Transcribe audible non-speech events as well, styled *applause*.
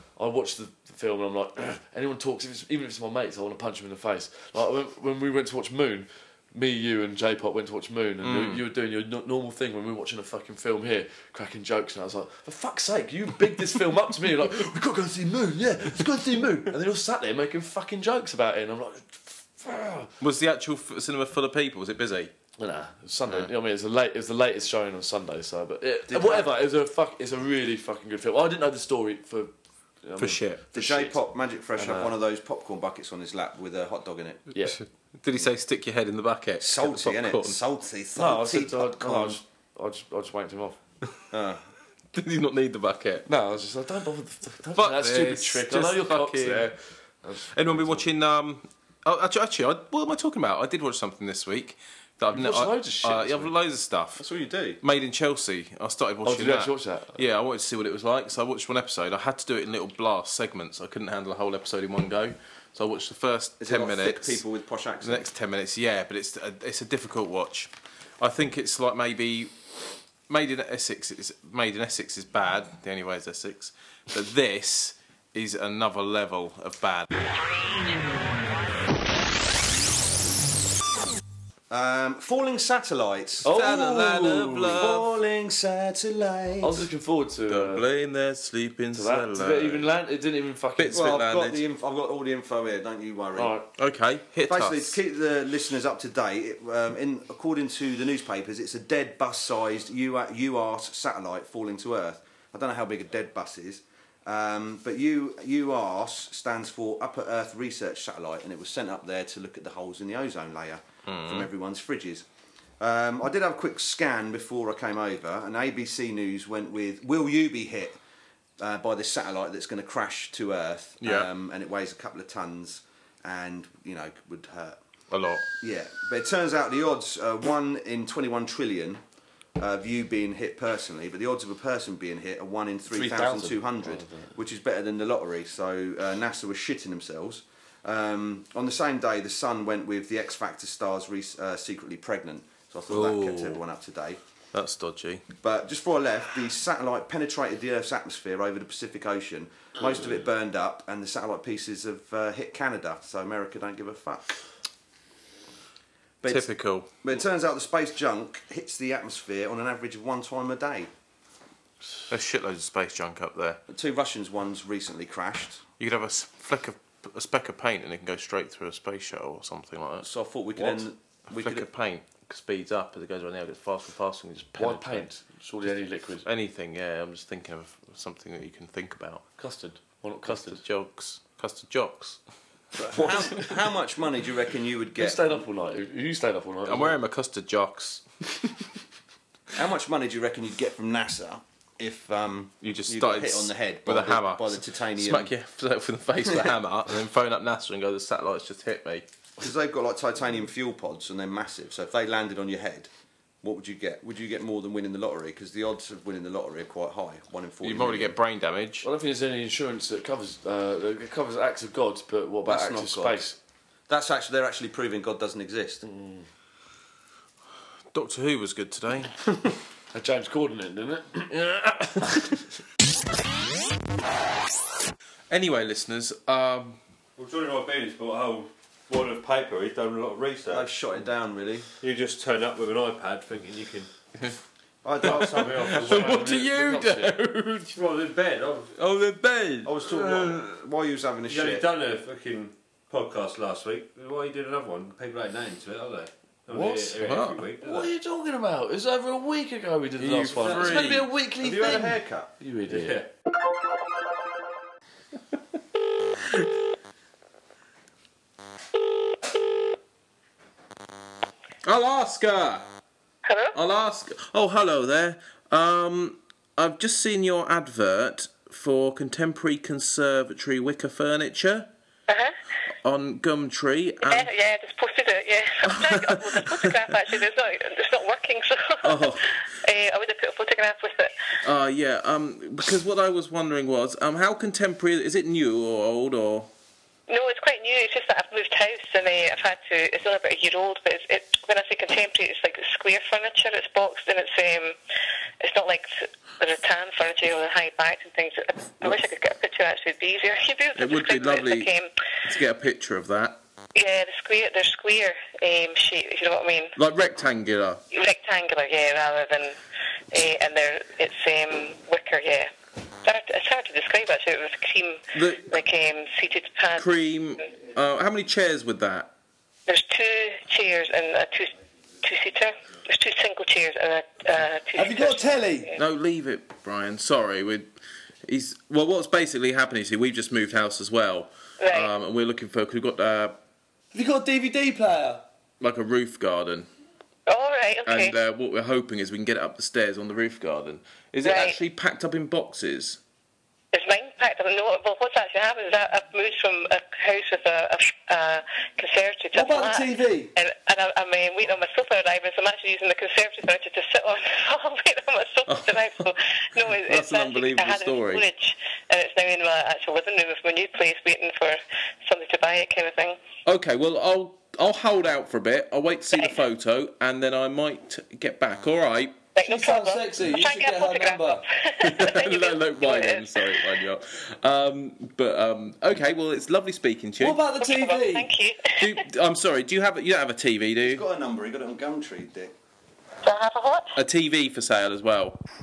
I watch the, the film and I'm like, anyone talks, if it's, even if it's my mates, I want to punch them in the face. Like when, when we went to watch Moon, me, you, and J Pop went to watch Moon, and you, you were doing your n- normal thing when we were watching a fucking film here, cracking jokes, and I was like, for fuck's sake, you bigged this film up to me. You're like, we've got to go and see Moon, yeah, let's go and see Moon. And then you're sat there making fucking jokes about it, and I'm like, "Ugh." Was the actual f- cinema full of people? Was it busy? Nah, it was Sunday. You know what I mean, it's the late. It was the latest showing on Sunday. So, but it, whatever. It was a fuck. It's a really fucking good film. Oh, I didn't know the story for you know what I Hmm. mean? The J Pop Magic Fresh uh, had one of those popcorn buckets on his lap with a hot dog in it. Yeah. Did he say stick your head in the bucket? Salty, Get the innit? popcorn? Salty, No, Oh, I, was salty. just, I, I, popcorn. just, I just I just wanked him off. *laughs* Did he not need the bucket? No, I was just like, don't bother. Don't Fuck do that this, stupid trick. I know just your cock's fucking- there. Anyone be watching? Um, oh, actually, actually I, what am I talking about? I did watch something this week. That I've watched I- loads of shit Uh, this yeah, I've week. loads of stuff. all you do. Made in Chelsea. I started watching. Oh, did you that. actually watch that? Yeah, I wanted to see what it was like, so I watched one episode. I had to do it in little blast segments. I couldn't handle a whole episode in one go, so I watched the first Is it ten like thick minutes. people with posh accents. The next ten minutes, yeah, but it's a, it's a difficult watch. I think it's like maybe Made in Essex is Made in Essex is bad. The only way is Essex, but this is another level of bad. Um, falling satellites. Oh, falling I was satellites. looking forward to, uh, to blame their sleeping that. Did it even land? It didn't even fucking. Bits- Well, I've Finland, got, they- the inf- I've got all the info here. Don't you worry. All right. Okay, hit Basically, us. to keep the listeners up to date, it, um, in, according to the newspapers, it's a dead bus-sized U- UART satellite falling to Earth. I don't know how big a dead bus is, um, but U- UART stands for Upper Earth Research Satellite, and it was sent up there to look at the holes in the ozone layer from Mm-hmm. everyone's fridges. Um, I did have a quick scan before I came over, and ABC News went with "Will you be hit?" uh, by this satellite that's going to crash to Earth, Yeah. um, and it weighs a couple of tons, and you know would hurt. A lot. Yeah, but it turns out the odds are one in twenty-one trillion uh, of you being hit personally, but the odds of a person being hit are one in three thousand two hundred, which is better than the lottery. So uh, NASA was shitting themselves. Um, on the same day, the Sun went with the X Factor stars re- uh, secretly pregnant. So I thought that kept Ooh. everyone up to date. That's dodgy. But just before I left, the satellite penetrated the Earth's atmosphere over the Pacific Ocean. Most of it burned up, and the satellite pieces have uh, hit Canada, so America don't give a fuck. But, it's- Typical. but it turns out the space junk hits the atmosphere on an average of one time a day. There's shitloads of space junk up there. The two Russians ones recently crashed, You could have a s- fleck of a speck of paint and it can go straight through a space shuttle or something like that. so I thought we could What? end. A We fleck could, of paint speeds up as it goes around the air, it gets faster and faster, and you just Why penetrate. paint? Surely any liquid. Anything, yeah. I'm just thinking of something that you can think about. Custard. Why not custard? Custard jocks. Custard jocks. *laughs* how, how much money do you reckon you would You get? stayed up all night. You- You stayed up all night. I'm wearing my custard jocks. How much money do you reckon you'd get from NASA if um, You just got started hit on the head with by a the- hammer. by the titanium? Smack yourself in the face *laughs* with a *laughs* hammer, and then phone up NASA and go, "The satellite's just hit me." Because they've got like titanium fuel pods and they're massive. So if they landed on your head, what would you get? Would you get more than winning the lottery? Because the odds of winning the lottery are quite high. One in four. You probably get brain damage. I don't think there's any insurance that covers uh, that covers acts of God, but what about That's acts not of God. space? That's actually they're actually proving God doesn't exist. Doctor Who was good today. Had James Corden in, it, didn't *laughs* it? anyway, listeners, um, Well, Johnny Ribini's bought a whole wad of paper. He's done a lot of They've research. shot it down really. You just turn up with an iPad thinking you can. I don't *laughs* Something off the what do you Look up shit. do? *laughs* Well, in bed. I was, Oh, the bed. I was talking *laughs* about, while you was having a he's only shit. done a fucking podcast last week. Why you did another one? People ain't named to it, are they? They don't What? hear it What? Every week, do What are they? you talking about? It was over a week ago we did the You last one. It's free. meant to be a weekly Have you had a thing. haircut? You idiot. Yeah. Alaska. Hello? I'll ask. Oh, hello there. Um, I've just seen your advert for contemporary conservatory wicker furniture Uh-huh. on Gumtree. Yeah, And, yeah, just posted it, *laughs* yeah. *laughs* Well, oh, the photograph actually, it's not, it's not working, so Oh. *laughs* Eh, I would have put a photograph with it. uh, yeah. Um, because what I was wondering was, um, how contemporary is it? New or old or? No, it's quite new, it's just that I've moved house and uh, I've had to, it's only about a year old, but it's, it, when I say contemporary, it's like square furniture, it's boxed and it's um, it's not like the rattan furniture or the high backs and things. I wish I could get a picture, actually, it'd be easier. *laughs* You'd be able to It would be describe It's lovely like, um, to get a picture of that. Yeah, the square, they're square um, shape, if you know what I mean. Like rectangular. Rectangular, yeah, rather than, uh, and they're it's um, wicker, yeah. It's hard, it's hard to describe actually. It was cream, The- like um, seated pads. Cream. Uh, how many chairs would that? There's two chairs and a two two seater. There's two single chairs and a uh, two. Have you got a telly? No, leave it, Brian. Sorry, we. He's well. What's basically happening is we've just moved house as well, Right. um, and we're looking for. we we've got uh, Have you got a DVD player? like a roof garden, All right, okay. and uh, what we're hoping is we can get it up the stairs on the roof garden. Is it Right. actually packed up in boxes? It's mine packed. I don't know. Well, what's actually happened is that I've moved from a house with a, a, a conservatory to What a about the flat. TV? And, and I, I'm um, waiting on my sofa arriving, so I'm actually using the conservatory furniture to sit on. *laughs* I'm waiting on my sofa to arrive. So, no, it, That's it's an actually- unbelievable I had it in story. storage, and it's now in my actual living room of my new place, waiting for somebody to buy it, kind of thing. Okay, well I'll I'll hold out for a bit. I'll wait to see the photo, and then I might get back. All *laughs* right. Like, no She sounds problem. sexy. I'll You try should and get a get her photograph. *laughs* *laughs* number. Then you'll be no, able no, to see what mine. it I'm is. sorry, mine. You are. Um, but um, okay, well, it's lovely speaking to you. What about the No problem. TV? Thank you. Do- I'm sorry. Do you have you don't have a TV? Do He's you? got a number. He got it on Gumtree, Dick. Do I have a what? A TV for sale as well.